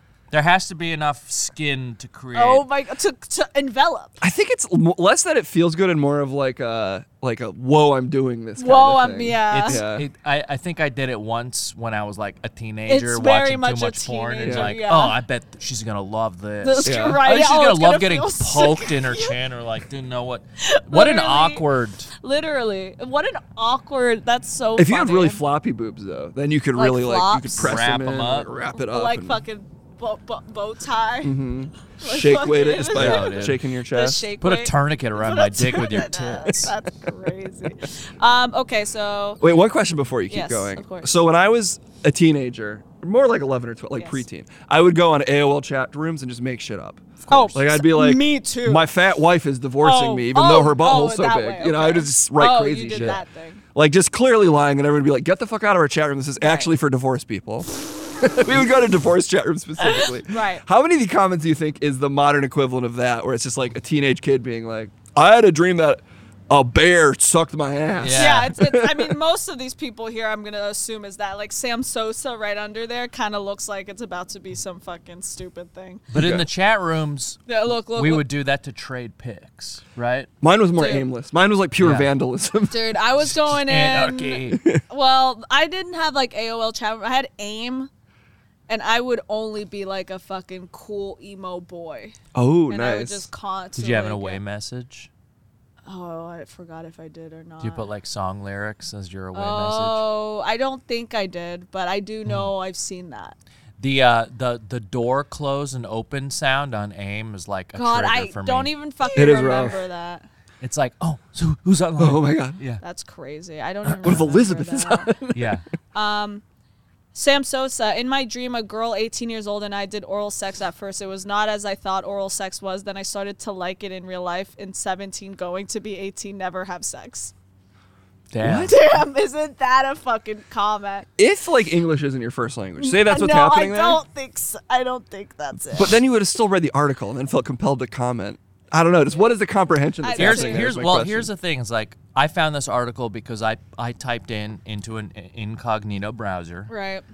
there has to be enough skin to create. Oh my god, to, to envelop. I think it's m- less that it feels good and more of like a like a whoa, I'm doing this. Whoa, kind of I'm thing. yeah. It's, Yeah. it, I, I think I did it once when I was like a teenager It's very watching much too a much porn and teenager, like, yeah. oh, I bet th- she's gonna love this. That's Yeah. right. I think she's Oh, gonna it's love getting feel sick. poked in her chin or like didn't know what. What an Literally. awkward. Literally, what an awkward. That's so. If you had funny. really floppy boobs though, then you could Like really like you flops? could press Wrap them in, 'em up. like, wrap it up, like and Mm-hmm. fucking bo- bo- bow tie. Like shake fucking- weight it by Yeah, dude. shaking your the chest. shake Put a weight. tourniquet around Put my a dick with your turn- tits. That's crazy. um, okay, so Wait, one question before you keep Yes, going. of course. So when I was a teenager, more like 11 or 12, like Yes. preteen, I would go on AOL chat rooms and just make shit up. oh, Like I'd be like, me too. My fat wife is divorcing Oh, me, even oh, though her oh, butthole's so that big. way, You know, I okay. would just write Oh, crazy you did shit. that thing. Like just clearly lying, and everyone would be like, "Get the fuck out of our chat room. This is actually for divorce people." we would go to divorce chat rooms specifically. Right. How many of the comments do you think is the modern equivalent of that, where it's just like a teenage kid being like, "I had a dream that a bear sucked my ass." Yeah. yeah, it's, it's, I mean, most of these people here, I'm gonna assume is that like Sam Sosa right under there kind of looks like it's about to be some fucking stupid thing. But in Okay. the chat rooms, Yeah, look, look, we look. would do that to trade pics, right? Mine was more Dude. aimless. Mine was like pure Yeah. vandalism. Dude, I was going in. Anarchy. Well, I didn't have like AOL chat. I had AIM, and I would only be like a fucking cool emo boy, oh, and I would nice. just constantly. Did you have an get- away message? Oh, I forgot if I did or not. Do you put like song lyrics as your away message? Uh, Hmm. Oh, I don't think I did, but I do know I've seen that. The uh, the the door close and open sound on AIM is like a God, trigger I for don't me. even fucking It is rough. remember that. It's like, oh, so who's online? oh my god. Yeah, That's crazy. I don't even. What if remember Elizabeth is that. yeah. Sam Sosa, in my dream, a girl 18 years old and I did oral sex at first. It was not as I thought oral sex was. Then I started to like it in real life. In 17, going to be 18, never have sex. Damn. Damn, isn't that a fucking comment? Uh, If like English isn't your first language, say that's what's no, happening I there. don't think so. I don't think that's it. But then you would have still read the article and then felt compelled to comment. I don't know. Just what is the comprehension? That's I- Here's happening there is here's my well question. here's the thing is like I found this article because I I typed in into an incognito browser. Right.